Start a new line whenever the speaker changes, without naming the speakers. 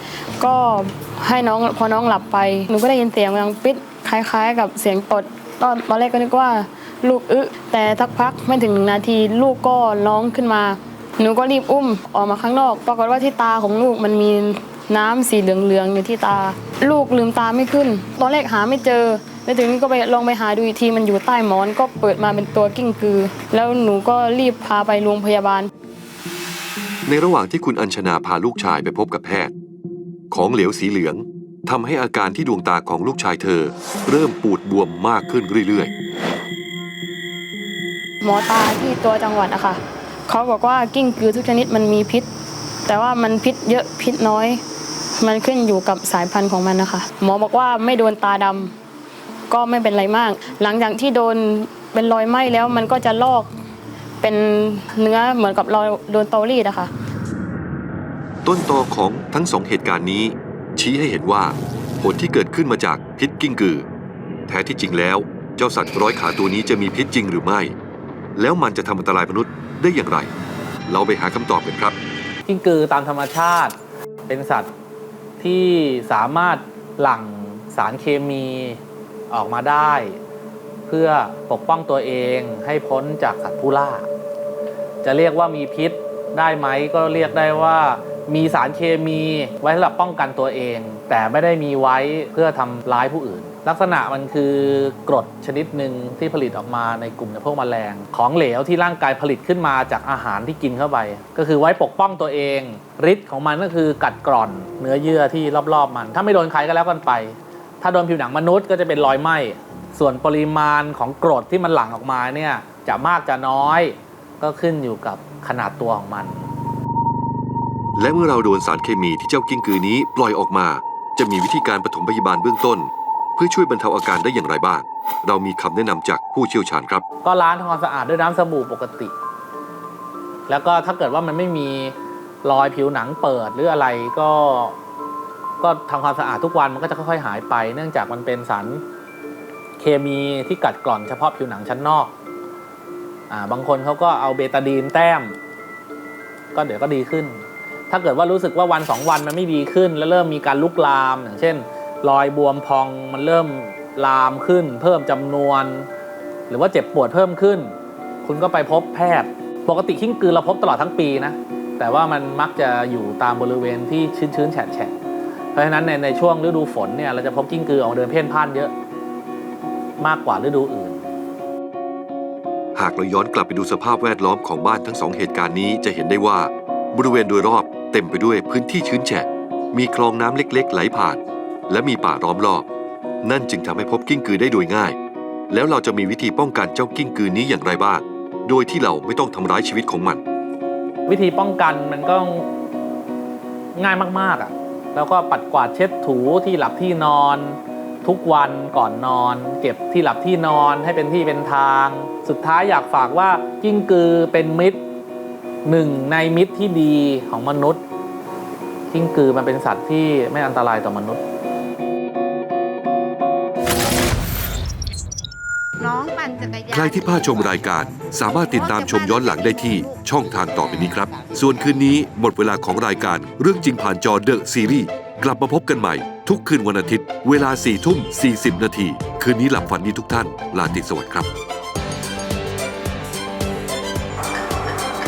ก็ให้น้องพอน้องหลับไปหนูก็ได้ยินเสียงดังปิดคล้าย ๆ กับเสียงตดตอนตอนแรกก็นึกว่าลูกอึแต่สักพักไม่ถึงนาทีลูกก็ร้องขึ้นมา หนูก็รีบอุ้มออกมาข้างนอก ปรากฏว่าที่ตาของลูกมันมีน้ำสีเหลืองๆอยู่ที่ตา ลูกลืมตาไม่ขึ้น ตอนแรกหาไม่เจอ แล้วถึงนี้ก็ไปลองไปหาดูอีกทีมันอยู่ใต้หมอนก็เปิดมาเป็นตัวกิ้งกือ แล้วหนูก็รีบพาไปโรงพยาบาล
ในระหว่างที่คุณอัญชนาพาลูกชายไปพบกับแพทย์ ของเหลวสีเหลืองทำให้อาการที่ดวงตาของลูกชายเธอ เริ่มปูดบวมมากขึ้นเรื่อย
หมอตาที่ตัวจังหวัดอะค่ะเขาบอกว่ากิ้งกือทุกชนิดมันมีพิษ แต่ว่ามันพิษเยอะพิษน้อย มันขึ้นอยู่กับสายพันธุ์ของมันนะคะ หมอบอกว่าไม่โดนตาดำ ก็ไม่เป็นไรมาก หลังจากที่โดนเป็นรอยไหม้แล้วมันก็จะลอกเป็นเนื้อเหมือนกับเราโดนเตารีดอะค่ะ
ๆต้นตอของทั้งสองเหตุการณ์นี้ ชี้ให้เห็นว่าผลที่เกิดขึ้นมาจากพิษกิ้งกือ แท้ที่จริงแล้ว เจ้าสัตว์ร้อยขาตัวนี้จะมีพิษจริงหรือไม่ แล้วมันจะทำอันตรายมนุษย์ได้อย่างไร เราไปหาคำตอบกันครับ
กิ้งกือตามธรรมชาติ เป็นสัตว์ที่สามารถหลั่งสารเคมี ออกมาได้ เพื่อปกป้องตัวเองให้พ้นจากสัตว์ผู้ล่า จะเรียกว่ามีพิษได้ไหมก็เรียกได้ว่ามีสารเคมีไว้สำหรับป้องกันตัวเอง แต่ไม่ได้มีไว้เพื่อทำร้ายผู้อื่น ลักษณะมันคือกรดชนิดหนึ่งที่ผลิตออกมาในกลุ่มพวกแมลง ของเหลวที่ร่างกายผลิตขึ้นมาจากอาหารที่กินเข้าไป ก็คือไว้ปกป้องตัวเองฤทธิ์ของมันก็คือกัดกร่อนเนื้อเยื่อที่รอบๆมัน ถ้าไม่โดนใครก็แล้วกันไป ถ้าโดนผิวหนังมนุษย์ก็จะเป็นรอยไหม้ส่วนปริมาณของกรดที่มันหลั่งออกมาเนี่ยจะมากจะน้อยก็ขึ้นอยู่กับขนาดตัวของมัน
และเมื่อเราโดนสารเคมีที่เจ้ากิ้งกือนี้ปล่อยออกมา จะมีวิธีการปฐมพยาบาลเบื้องต้น เพื่อช่วยบรรเทาอาการได้อย่างไรบ้าง เรามีคำแนะนำจากผู้เชี่ยวชาญครับ
ก็ล้างทำความสะอาดด้วยน้ำสบู่ปกติ แล้วก็ถ้าเกิดว่ามันไม่มีรอยผิวหนังเปิดหรืออะไรก็ ก็ทำความสะอาดทุกวันมันก็จะค่อยๆหายไป เนื่องจากมันเป็นสารเคมีที่กัดกร่อนเฉพาะผิวหนังชั้นนอกอ่าบางคนเขาก็เอาเบตาดีนแต้ม ก็เดี๋ยวก็ดีขึ้น ถ้าเกิดว่ารู้สึกว่าวันสองวันมันไม่ดีขึ้น แล้วเริ่มมีการลุกลาม อย่างเช่น รอยบวมพองมันเริ่มลามขึ้น เพิ่มจำนวน หรือว่าเจ็บปวดเพิ่มขึ้น คุณก็ไปพบแพทย์ ปกติขิ้งกือเราพบตลอดทั้งปีนะแต่ว่ามันมักจะอยู่ตามบริเวณที่ชื้นๆแฉะ เพราะฉะนั้นในในช่วงฤดูฝนเนี่ยเราจะพบกิ้งกือออกมาเดินเพ่นพ่านเยอะ มากกว่าฤดูอื่น
หากเราย้อนกลับไปดูสภาพแวดล้อมของบ้านทั้งสองเหตุการณ์นี้จะเห็นได้ว่าบริเวณโดยรอบเต็มไปด้วยพื้นที่ชื้นแฉะ มีคลองน้ำเล็ก ๆ ไหลผ่าน และมีป่าล้อมรอบ นั่นจึงทำให้พบกิ้งกือได้โดยง่าย แล้วเราจะมีวิธีป้องกันเจ้ากิ้งกือนี้อย่างไรบ้าง โดยที่เราไม่ต้องทำร้ายชีวิตของมัน
วิธีป้องกันมันก็ง่ายมากๆอะ่ะ แล้วก็ปัดกวาดเช็ดถูที่หลับที่นอน ทุกวันก่อนนอน เก็บที่หลับที่นอนให้เป็นที่เป็นทาง สุดท้ายอยากฝากว่ากิ้งกือเป็นมิตรหนึ่งในมิตรที่ดีของมนุษย์กิ้งกือมันเป็นสัตว์ที่ไม่อันตรายต่อมนุษย์
น้องปั่นจักรยาน
ใครที่พลาดชมรายการสามารถติดตามชมย้อนหลังได้ที่ช่องทางต่อไปนี้ครับ ส่วนคืนนี้หมดเวลาของรายการเรื่องจริงผ่านจอเดอะซีรีส์กลับมาพบกันใหม่ ทุกคืนวันอาทิตย์ เวลา4ี่ทุ่ม 40 นาที คืนนี้หลับฝันดีทุกท่าน ลาตรีสวัสดิ์ครับ